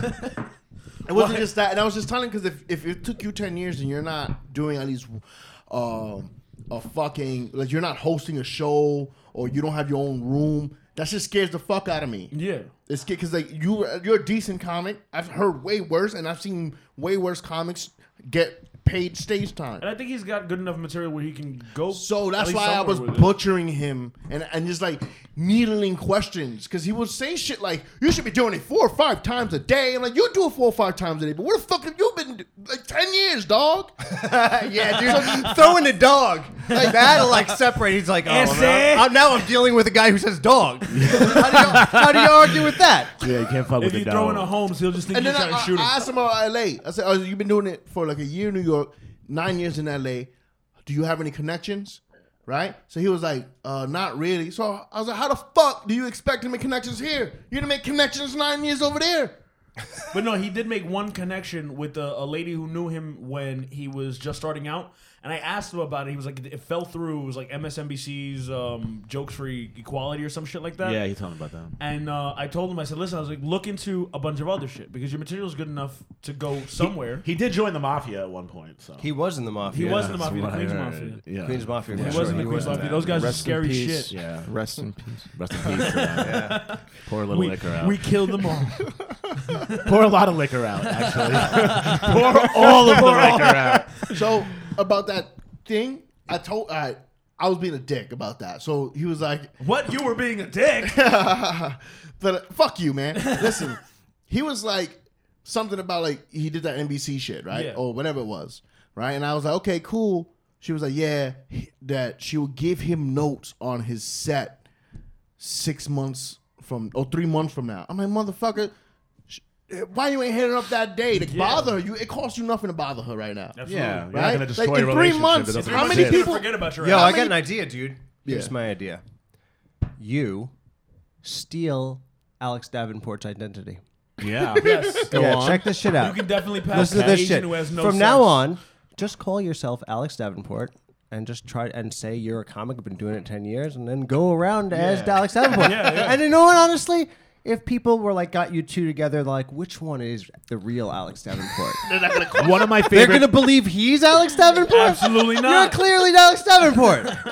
It wasn't just that, and I was just telling because if, if it took you ten years and you're not doing at least um, a fucking like you're not hosting a show or you don't have your own room, that just scares the fuck out of me. yeah. It's because like you you're a decent comic. I've heard way worse, and I've seen way worse comics get paid stage time. And I think he's got good enough material where he can go. So at that's least why I somewhere was with it. butchering him and, and just like needling questions because he would say shit like, "You should be doing it four or five times a day," and like you do it four or five times a day, but where the fuck have you been do- like ten years, dog? yeah, dude, throwing a dog like that'll like separate. He's like, oh, Yes, now, eh? I'm, now I'm dealing with a guy who says dog. how, do you, how do you argue with that? Yeah, you can't fuck If with you the throw in a dog. Holmes, he'll just think And you're then trying I, to shoot I, I him. asked him about L.A. I said, "Oh, you've been doing it for like a year in New York, nine years in L.A. Do you have any connections?" Right? So he was like, uh, "Not really." So I was like, "How the fuck do you expect to make connections here? You didn't make connections nine years over there." But no, he did make one connection with a, a lady who knew him when he was just starting out. And I asked him about it. He was like, it fell through. It was like MSNBC's um, Jokes for Equality or some shit like that. Yeah, he told me about that. And uh, I told him, I said, listen, I was like, look into a bunch of other shit because your material is good enough to go somewhere. He did join the mafia at one point. So He was in the He mafia. was in the mafia, the That's Queens what I mafia. heard. Yeah. Queen's mafia. He for was in sure. the Queen's was in mafia. that. Those guys are Rest in scary peace. shit. Yeah. Rest in peace. Rest in peace. to them. Pour a little We, liquor out. we killed them all. pour a lot of liquor out, actually. pour all of the liquor out. So about that thing, I told I I was being a dick about that. So he was like, what? You were being a dick. but fuck you, man. Listen, he was like something about like he did that NBC shit, right? Yeah. Or whatever it was, right? And I was like, okay, cool. She was like, yeah, that she would give him notes on his set six months from or three months from now. I'm like, motherfucker. sh- Why you ain't hitting up that day to bother her? You it costs you nothing to bother her right now. Yeah, you're not Right? gonna Like, destroy in your three relationship. months, It doesn't how make many sense. people- forget about your Yo, ass. I got an idea, dude. Here's Yeah. my idea. You steal Alex Davenport's identity. Yeah. Yes. Go yeah, on. check this shit You out. can definitely pass Listen to that this Asian shit. who has no From sense. now on, just call yourself Alex Davenport and just try and say you're a comic. I've been doing it ten years, and then go around as Alex Davenport. And you know what? Honestly, if people were like got you two together, like which one is the real Alex Davenport? One of my They're favorite gonna believe he's Alex Davenport. Absolutely You're not. clearly Alex Davenport.